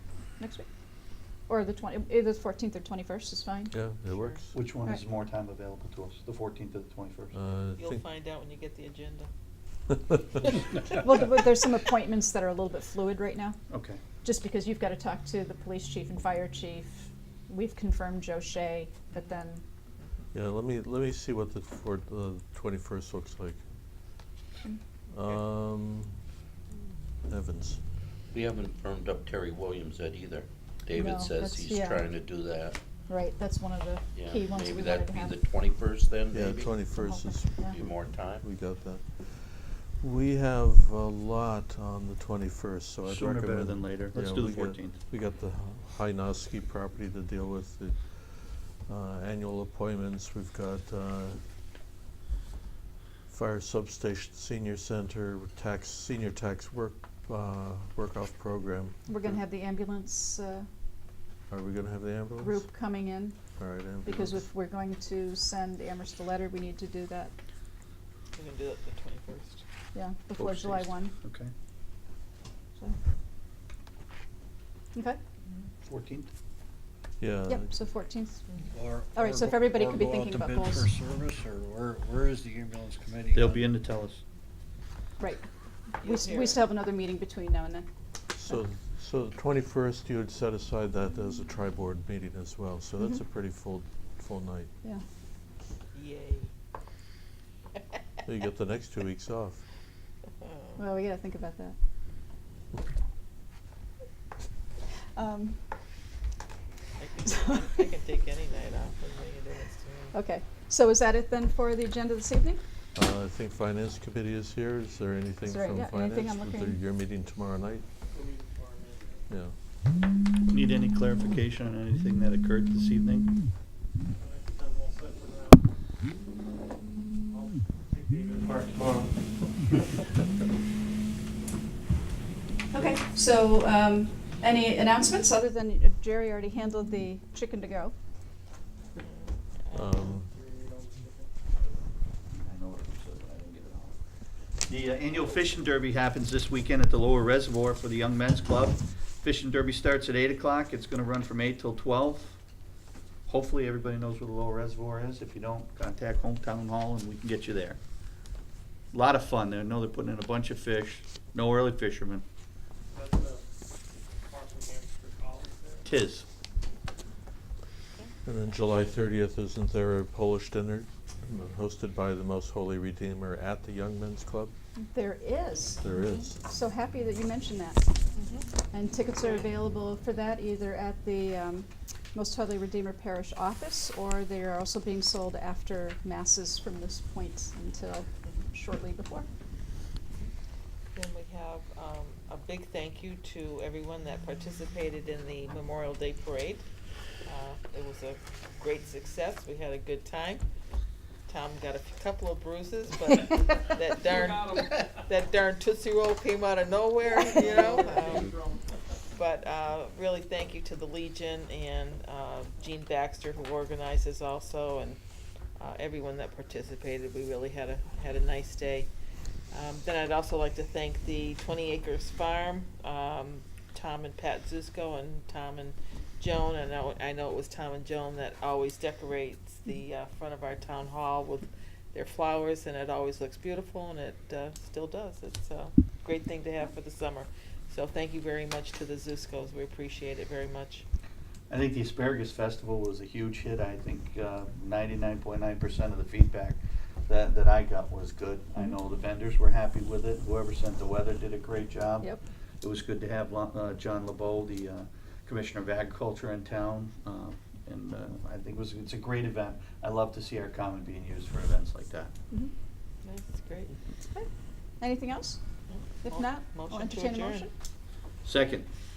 next week? Or the twenty, either the fourteenth or twenty-first is fine. Yeah, it Sure. works. Which one is Right. more time available to us, the fourteenth or the twenty-first? Uh, I You'll think- find out when you get the agenda. Well, th- there's some appointments that are a little bit fluid right now, Okay, just because you've got to talk to the police chief and fire chief. We've confirmed Joe Shea, but then, Yeah, let me, let me see what the four, uh, twenty-first looks like. Um, Evans, We haven't firmed up Terry Williams yet either. No, David that's- says he's yeah. trying to do that. right, that's one of the Yeah, key ones that maybe we wanted that'd to be have. the twenty-first then, yeah, maybe? twenty-first is, Yeah. Give you more time. we got that. We have a lot on the twenty-first, so I'd recommend. Sooner better than later. Let's yeah, do the we got- 14th. We got the Hynoski property to deal with, the, uh, annual appointments, we've got, uh, fire substation, senior center, tax, senior tax work, uh, work-off program. We're gonna have the ambulance uh, Are we gonna have the ambulance? group coming in, All right, ambulance. because if we're going to send Amherst a letter, we need to do that, We're gonna do it the twenty-first. yeah, before July one, okay, so. Okay, fourteenth? Yeah. yep, so fourteenth, Or- All right, so or if everybody go- could be or go out thinking to about bid goals. for service, or where, where is the ambulance committee? They'll on- be in to tell us. right. We, s- we still have another meeting between now and then. So, so the twenty-first, you had set aside that as a tri-board meeting as well, so that's Mhm. a pretty full, full night. Yeah. Yay. You get the next two weeks off. Well, we gotta think about that. Um, I can, I can take any night off, doesn't make a difference to me. okay, so is that it then for the agenda this evening? Uh, I think Finance Committee is here, is there anything Is there- from yeah, anything Finance? I'm With looking- the- Your meeting tomorrow night? Yeah, Need any clarification on anything that occurred this evening? Okay, so, um, any announcements other than uh, Jerry already handled the chicken to go? um, I know what it was, but I didn't get it all. The uh, annual fishing derby happens this weekend at the Lower Reservoir for the Young Men's Club. Fishing derby starts at eight o'clock, it's gonna run from eight till twelve. Hopefully, everybody knows where the Lower Reservoir is, if you don't, contact Hometown Hall and we can get you there. Lot of fun, I know they're putting in a bunch of fish, no early fishermen, That's the Park and Hampshire College there. tis. and then July thirtieth, isn't there a Polish dinner hosted by the Most Holy Redeemer at the Young Men's Club? There is. There is. So happy that you mentioned that. Mhm. And tickets are available for that either at the um, Most Holy Redeemer Parish office, or they are also being sold after masses from this point until shortly before. Then we have, um, a big thank you to everyone that participated in the Memorial Day Parade. Uh, it was a great success, we had a good time. Tom got a couple of bruises, but that darn, that darn Tootsie Roll came out of nowhere, you know? Um, But uh, really, thank you to the Legion and uh, Gene Baxter, who organizes also, and uh, everyone that participated. We really had a had a nice day. Um, then I'd also like to thank the Twenty Acres Farm, um, Tom and Pat Zusko, and Tom and Joan. I know I know it was Tom and Joan that always decorates the uh, front of our town hall with their flowers, and it always looks beautiful, and it uh, still does. It's a great thing to have for the summer. So thank you very much to the Zuskos. We appreciate it very much. I think the Asparagus Festival was a huge hit. I think uh, ninety-nine point nine percent of the feedback that, that I got was good. I know the vendors were happy with it. Whoever sent the weather did a great job. Yep. It was good to have Lo- uh, John LeBeau, the uh, Commissioner of Agriculture in town, uh, and uh, I think it was, it's a great event. I love to see our common being used for events like that. Mhm. That's great. Okay. Anything else? If Mo- not, I'll motion to entertain a adjourn. motion. Second.